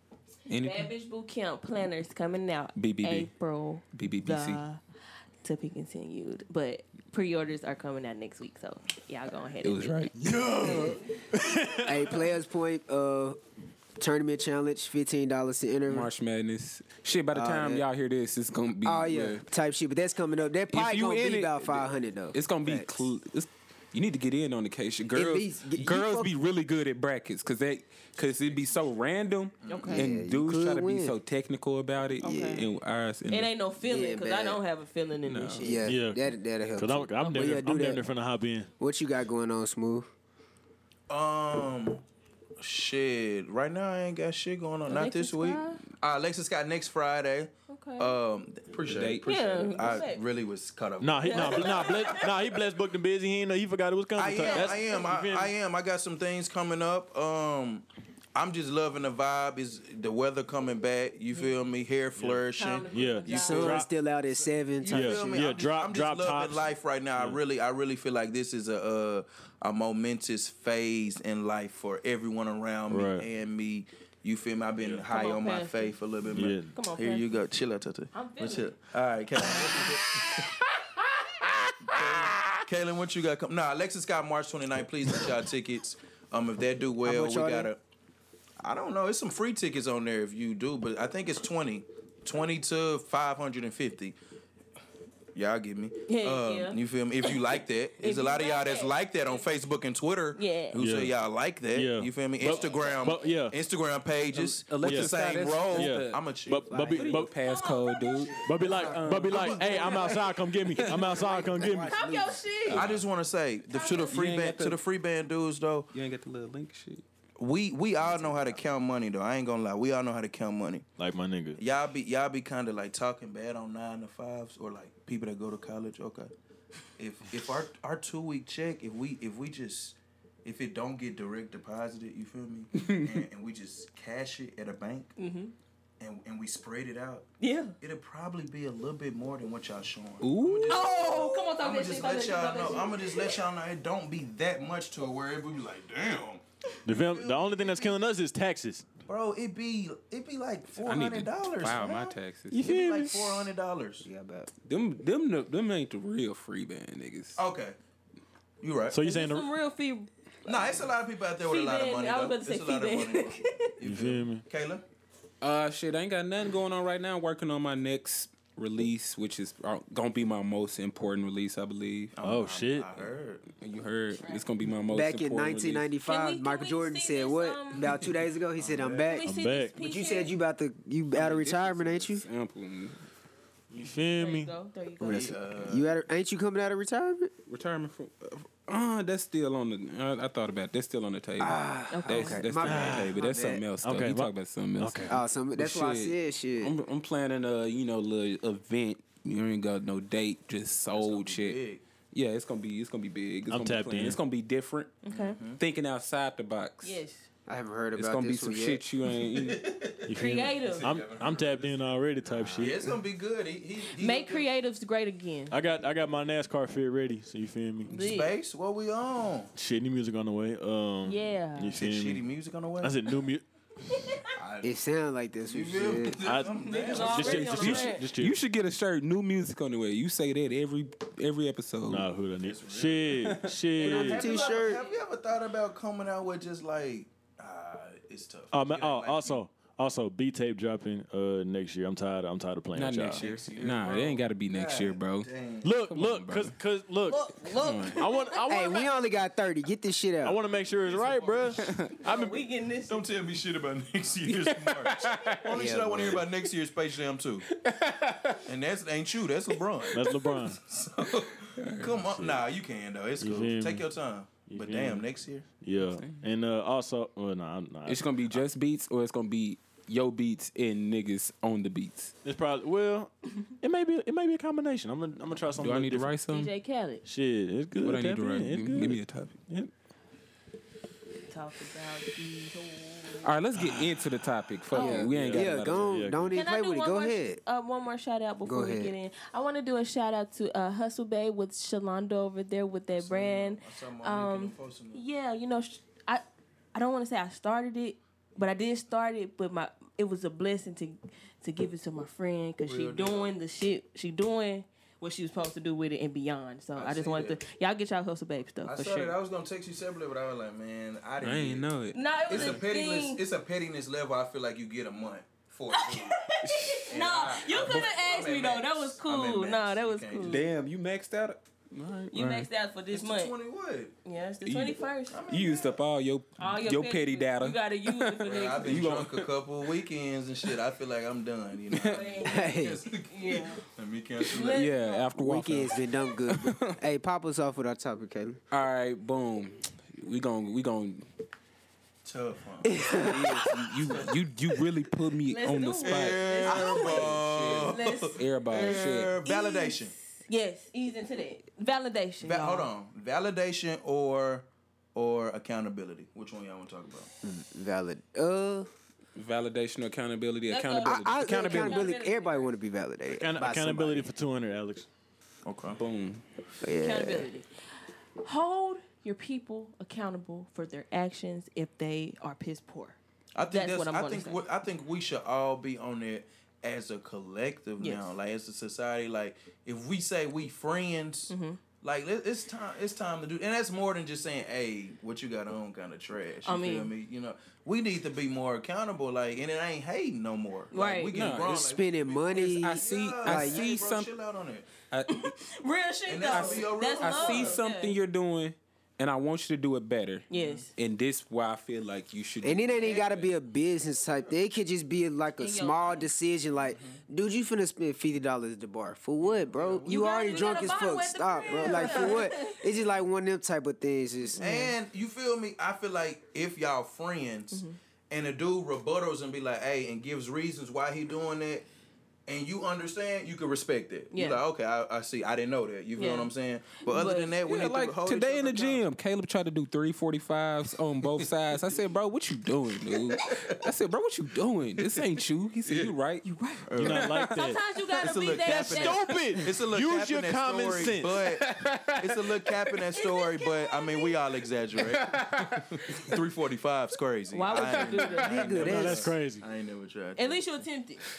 Anything? Babbage Boot Camp planners coming out BBB. April BBBC. the, to be continued. But pre-orders are coming out next week, so y'all go ahead. It was right. hey, Players Point uh, Tournament Challenge, $15 to enter. March Madness. Shit. By the Oh, time yeah. y'all hear this, it's gonna be. Oh, yeah, uh, type shit. But that's coming up. That probably you gonna in be it, about 500 though. It's gonna be. Facts. Cl- it's, you need to get in on the case. Girls, least get- you girls fuck- be really good at brackets because they because it'd be so random. Okay. Yeah, And you dudes try could to be win. so technical about it. Okay. And ours. And It ain't no feeling Yeah, because I bad. don't have a feeling in this shit. Yeah, Yeah. That, that'll help. Cause I'm, too. I'm Well, damn yeah, near- do I'm that. damn near finna hop in. What you got going on, Smooth? Um, shit. Right now, I ain't got shit going on. Not Alexis this week. Scott? Uh, Alexis got next Friday. Okay. Um, appreciate Date. it. Appreciate it. Yeah, I respect. really was cut off. Nah, he, nah, bl- nah, bless, nah, he blessed booked and busy. He ain't know he forgot it was coming. I to- am. I am. you feel I, me? I am. I got some things coming up. Um, I'm just loving the vibe. Is the weather coming back? You Mm. feel me? Hair flourishing. Yeah. You Sun's Drop- still out at seven. You Type Yeah, feel shit. me? yeah, I'm just, drop- I'm just drop loving tops. life right now. I really, I really feel like this is a a, a momentous phase in life for everyone around me Right. and me. You feel me? I've been high on, on, my Pastor. faith a little bit. Yeah. man. Come on, Here Pastor. you go. Chill out, Tata. I'm Well, feeling All right, Kaylin. Kaylin, what you got? Come. Nah, Alexis got March 29th. Please get y'all tickets. Um, if that do well, we much are they? gotta. I don't know. It's some free tickets on there if you do, but I think it's 20. 20 to 550. Y'all get me. Yeah, Um, yeah. You feel me? If you like that. There's a you lot of like y'all that's that. like that on Facebook and Twitter. Yeah. Who say Yeah. y'all like that. Yeah. You feel me? But- Instagram. but- yeah. Instagram pages. Um, with Alexis the same Scott is- role. Yeah. I'm a chick. But, but, be, but, Passcode, dude. but be like, but be like, hey, I'm outside. Come get me. I'm outside. Come get me. Talk your shit. I just want to say the, to the free ain't band got to the- the free band dudes though. You ain't got the little link shit. We we all know how to count money though. I ain't gonna lie. We all know how to count money. Like my nigga. Y'all be y'all be kind of like talking bad on nine to fives or like people that go to college. Okay, if if our our two week check, if we if we just if it don't get direct deposited, you feel me, and, and we just cash it at a bank, and and we spread it out, Yeah. it'll probably be a little bit more than what y'all showing. Ooh. Oh, come on, talk I'm gonna that just shit. let y'all know. I'm gonna just let y'all know it don't be that much to it where it would be like, damn, The, fam- the only thing that's killing us is taxes. bro. It be it be like four I need to hundred dollars. file my taxes. It be like four hundred dollars. Yeah, about Them, them, the- them ain't the real free band niggas. Okay, you right. So you saying Some the real fee. No, it's a lot of people out there with a lot of Fee-band. money. I was though. about to say it's a lot of fee-band. money. You feel me? Kayla? Uh, shit, I ain't got nothing going on right now. Working on my next release, which is uh, gonna be my most important release, I believe. Uh, oh shit. I heard. You heard it's gonna be my most back in important release. 1995, Can we- can Michael we Jordan see said this, what? um, about two days ago, he said, "I'm back." We I'm back. see this But But piece you here? said you about to you out of retirement, ain't you? Sample. You feel There you me? go. There you go. You out of, ain't you coming out of retirement? Retirement from. Uh, that's still on the. Uh, I thought about. it. That's still on the table. Okay. that's that's Ah, My still on bad. the table. That's My something bad. else. Though. Okay, you my- talk about something else. okay. Oh, so that's why I Shit. said shit. I'm, I'm planning a you know little event. You ain't got no date, just soul shit. big. Yeah, it's gonna be it's gonna be big. It's I'm gonna tapped be planned. in. It's gonna be different. Okay. Thinking outside the box. Yes. I haven't heard Mm-hmm. about It's gonna be this some one yet. shit you ain't. You, You feel me? Creative. I'm I'm tapped in already type Yeah, shit. it's gonna be good. He, he, he Make creatives great again. I got I got my NASCAR fit ready, so you feel me? Big. Space, what we on? Shitty music on the way. Um Yeah. You feel Shitty me? music on the way. I said new music. It sound like this you one feel me? shit. I I'm just, down. just, already just, on the just, track. just you should get a shirt. New music on the way. You say that every every episode. Nah, who that need? Shit, shit. Have you ever- T-shirt. Have you ever thought about coming out with just like, ah, it's tough. Oh, man, You know, oh like, also, also B tape dropping uh next year. I'm tired. I'm tired of playing. Not with y'all. next year. Next year, Nah, bro. it ain't got to be next God year, bro. dang. Look, look, brother. cause, cause, look. Look, I want, I Hey, want, we only got 30. Get this shit I out. want to make sure it's right, bruh. I've been We getting this. don't tell me shit about next year's March. Only shit I want to hear about next year's Space Jam 2. and that's ain't you, that's LeBron. That's LeBron. Come on, nah, you can though. It's cool. feel Take me? your time. but feel damn, me? next year, Yeah, and uh, also, well, nah, I'm not. It's It's, gonna be just beats, or it's gonna be yo beats and niggas on the beats. probably well. It may be. It may be a combination. I'm gonna. I'm gonna try something. Do I need to different. write something? DJ Khaled Shit, it's good. What I need Tap to in, write? It's Give, good. me- give me a topic. It- talked about these hoes. All right, let's get into the topic. Fuck Oh. it, we ain't got. a Yeah, lot of- go on. yeah. Don't even Can I play do with it. one Go more, ahead. Uh, one more shout out before we ahead. get in? I want to do a shout out to uh, Hustle Bay with Shalonda over there with that brand. Um, Yeah, you know, sh- I I don't want to say I started it, but I did start it. But my it was a blessing to to give it to my friend because she Real deal. doing the shit she doing what she was supposed to do with it and beyond. So I, just see wanted that. to y'all get y'all hustle babe stuff I for saw that. I sure. was gonna text you separately, but I was like, man, I I didn't. ain't get it. know it. No, it was It's a a pettiness. thing. It's a pettiness level. I feel like you get a month for. it. And No, I- you I- could have I'm asked at me though. That max. was I'm at cool. max. No, that You was can't cool. just- Damn, you maxed out. You maxed out for this It's month. the twenty wood. Yeah, it's the You- twenty first. You used up all your All your, your, petty data. data. You gotta use it for Bro, I've next. been You gonna- drunk a couple weekends and shit. I feel like I'm done. You know. Hey, Yeah. Let me cancel Let- that. yeah, after walking. weekend's been done good. but- hey, pop us off with our topic, Caleb. All right, boom. We gon' we gon' Tough one. you you you really put me Let's on do the it. spot. Let's do it. Airball. Let's Everybody, shit. Validation. ease- Yes, ease into that validation. Va- y'all. hold on. Validation or or accountability? Which one y'all want to talk about? Valid. Uh, Validation, accountability, That's accountability. all- I, Accountability. accountability. Everybody want to be validated. Account- by accountability for 200, Alex. Okay. Boom. somebody. Yeah. Accountability. Hold your people accountable for their actions if they are piss poor. I think That's that's, what I'm I gonna think say. what- I think we should all be on it as a collective Yes. now, like as a society. Like if we say we friends, Mm-hmm. like it- it's time it's time to do, and that's more than just saying, "Hey, what you got on kind of trash." You I feel mean- me? You know, we need to be more accountable. Like, and it ain't hating no more. Like, Right. we No, get it's grown. Like, Spending money. I see. yeah, I like, see hey, bro, some. Chill out on it. I, Real shit And though. that's That's, be your real- I I Oh, love. see something Yeah. you're doing, and I want you to do it better. Yes. And this why I feel like you should. And do it ain't even gotta be a business type. thing. It could just be like a In your- small decision, like, dude, you finna spend fifty dollars at the bar for what, bro? You, got- already you drunk got a as bottle at fuck. the Stop, bro. crib. Like for what? It's just like one of them type of things. Just And you feel me? I feel like if y'all friends Mm-hmm. and a dude rebuttals and be like, hey, and gives reasons why he doing that, and you understand, you can respect it. Yeah. You're like, okay, I, I see. I didn't know that. You feel Yeah. what I'm saying? But other But- than that, we Yeah, need to like hold today each in the other accountable. gym, Caleb tried to do three forty fives on both sides. I said, "Bro, what you doing, dude?" I said, "Bro, what you doing? This ain't you." He said, "You right, you right." You're not like that. Sometimes you gotta It's a be little that. cap in that- that- Stupid. It's a little cap Use in your that common story, sense. But it's a little cap in that story, but I mean, we all exaggerate. 345 is crazy. Why would I ain't- you do that? I ain't Nigga, never- No, that's crazy. I ain't never tried. At that. least you attempted.